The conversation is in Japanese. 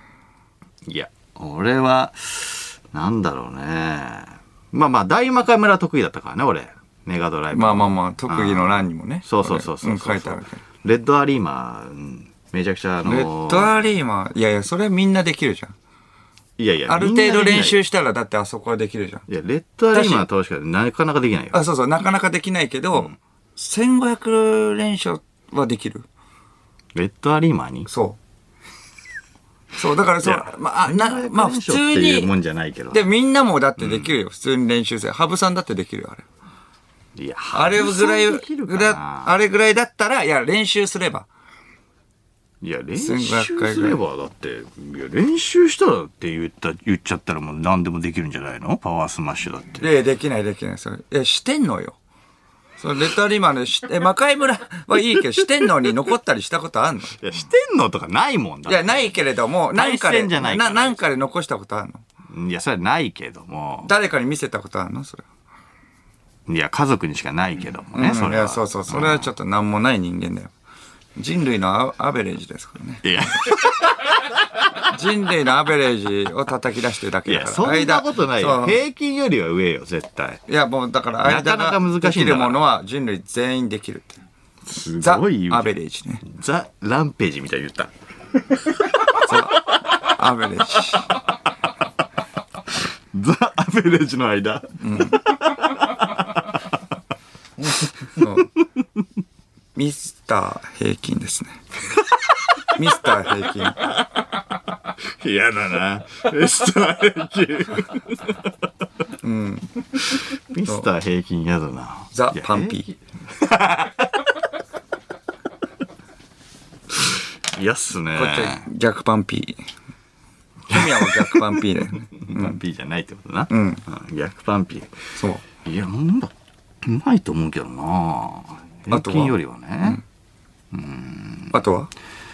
いや、俺は、なんだろうね。まあまあ、大魔界村得意だったからね、俺。メガドライブ。まあまあまあ、特技の欄にもね。そうそうそうそう。ん書いてあるけど。レッドアリーマー、うんめちゃくちゃあのーレッドアリーマー、いやいや、それはみんなできるじゃん。いやいや、あるみんな程度できない練習したら、だってあそこはできるじゃん。いや、レッドアリーマーは倒しかなかなかできないよ。あ、そうそう、なかなかできないけど、1500連勝はできる。レッドアリーマーにそう。そう、だからそいうや、まあ、な、まあ普通っていうもんに、じゃないけど。で、みんなもだってできるよ。普通に練習生。羽生さんだってできるよ、あれ。いや、あれぐらい、できるかぐらなあれぐらいだったら、いや、練習すれば。いや、練習す1500回ぐらいれば、だって、いや、練習したらって言った、言っちゃったらもう何でもできるんじゃないのパワースマッシュだって。で、できないできない。それ。え、してんのよ。そのレタリーマンでし、え、魔界村はいいけど、してんのに残ったりしたことあんのいや、してんのとかないもんだっていや、ないけれども、なんか対で、戦じゃないからなんかで残したことあんのいや、それはないけども。誰かに見せたことあんのそれ。いや、家族にしかないけどもね、うんそれいは。や、そうそう。それはちょっとなんもない人間だよ。人類のアアベレージですからね。いや、人類のアベレージを叩き出してるだいけだやから。そんなことないよ。間そう平均よりは上よ、絶対。いや、もうだから間なかなかが難しいんだかでらきるものは人類全員できるって。すザ・ごいアベレージね。ザ・ランページみたいに言った。アベレージ。ザ・アベレージの間。そうミスター平均ですね。ミスター平均。嫌だな。ミスター平均。ミスター平均嫌だな。ザいやパンピー平均嫌っすねこっちは逆パンピー。小宮は逆パンピーだよ ね。パンピーじゃないってことな、うんうん逆パンピそう。ーいやなんだうまいと思うけどな平あとは均よりはねあとは